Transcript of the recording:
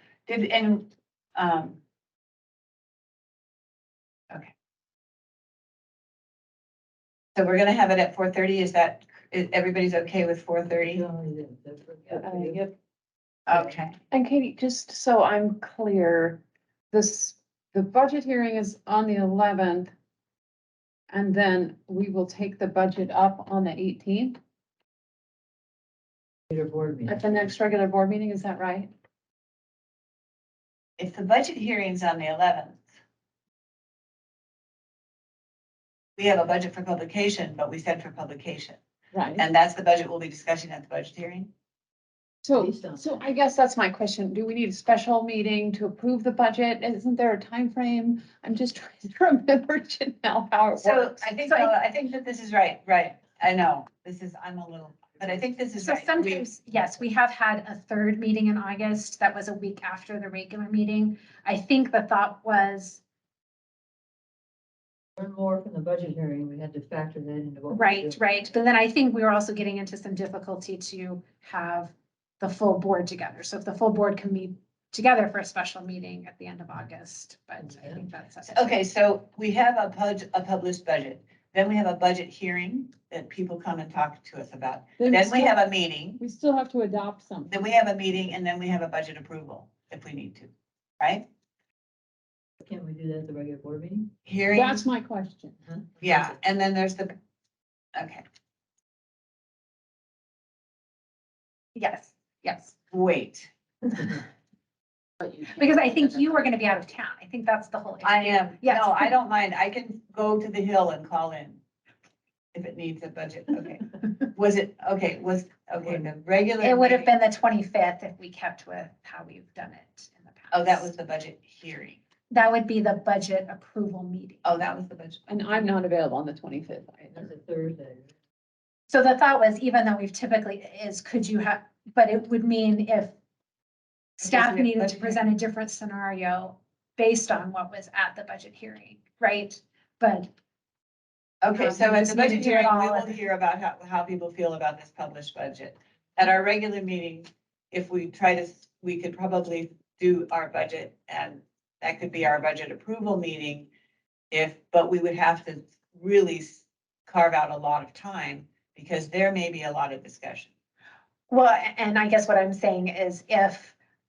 And, and, um. Okay. So we're gonna have it at four thirty, is that, is, everybody's okay with four thirty? Uh, Uh, Yep. Okay, And Katie, just so I'm clear, this, the budget hearing is on the eleventh. And then we will take the budget up on the eighteenth board meeting. at the next regular board meeting, is that right? if the budget hearing's on the eleventh. We have a budget for publication, but we said for publication, Right. and that's the budget we'll be discussing at the budget hearing. So, Please don't. so I guess that's my question. Do we need a special meeting to approve the budget? Isn't there a time frame? I'm just trying to remember Janelle how it works. So I think, uh, I think that this is right, right, I know, this is, I'm a little, but I think this is So right. We- sometimes, yes, we have had a third meeting in August that was a week after the regular meeting. I think the thought was, One more from the budget hearing, we had to factor that into what. we right, do. right, but then I think we were also getting into some difficulty to have the full board together. So if the full board can meet together for a special meeting at the end of August, but I think that's. Okay, so we have a pub, a published budget, then we have a budget hearing that people come and talk to us about. Then we still- have a meeting, We still have to adopt something. then we have a meeting, and then we have a budget approval if we need to, right? Can we do that at the regular board meeting? Hearing, That's my question. yeah, and then there's the, okay, Yes, yes, wait, because I think you were gonna be out of town. I think that's the whole. issue. I am, Yes. no, I don't mind, I can go to the hill and call in if it needs a budget, okay. Was it, okay, was, okay, the regular. It would have meeting- been the twenty-fifth if we kept with how we've done it in the past. Oh, that was the budget hearing, That would be the budget approval meeting. oh, that was the budget. And I'm not available on the twenty-fifth either. That's a Thursday. So the thought was, even though we've typically is, could you have, but it would mean if staff Isn't it needed to budget present a different scenario based on what was at the budget hearing, right? But Okay, Um, so we at just the need to budget do it hearing, we all will at the- hear about how, how people feel about this published budget. At our regular meeting, if we try to, s- we could probably do our budget and that could be our budget approval meeting. If, but we would have to really s- carve out a lot of time because there may be a lot of discussion. Well, a- and I guess what I'm saying is if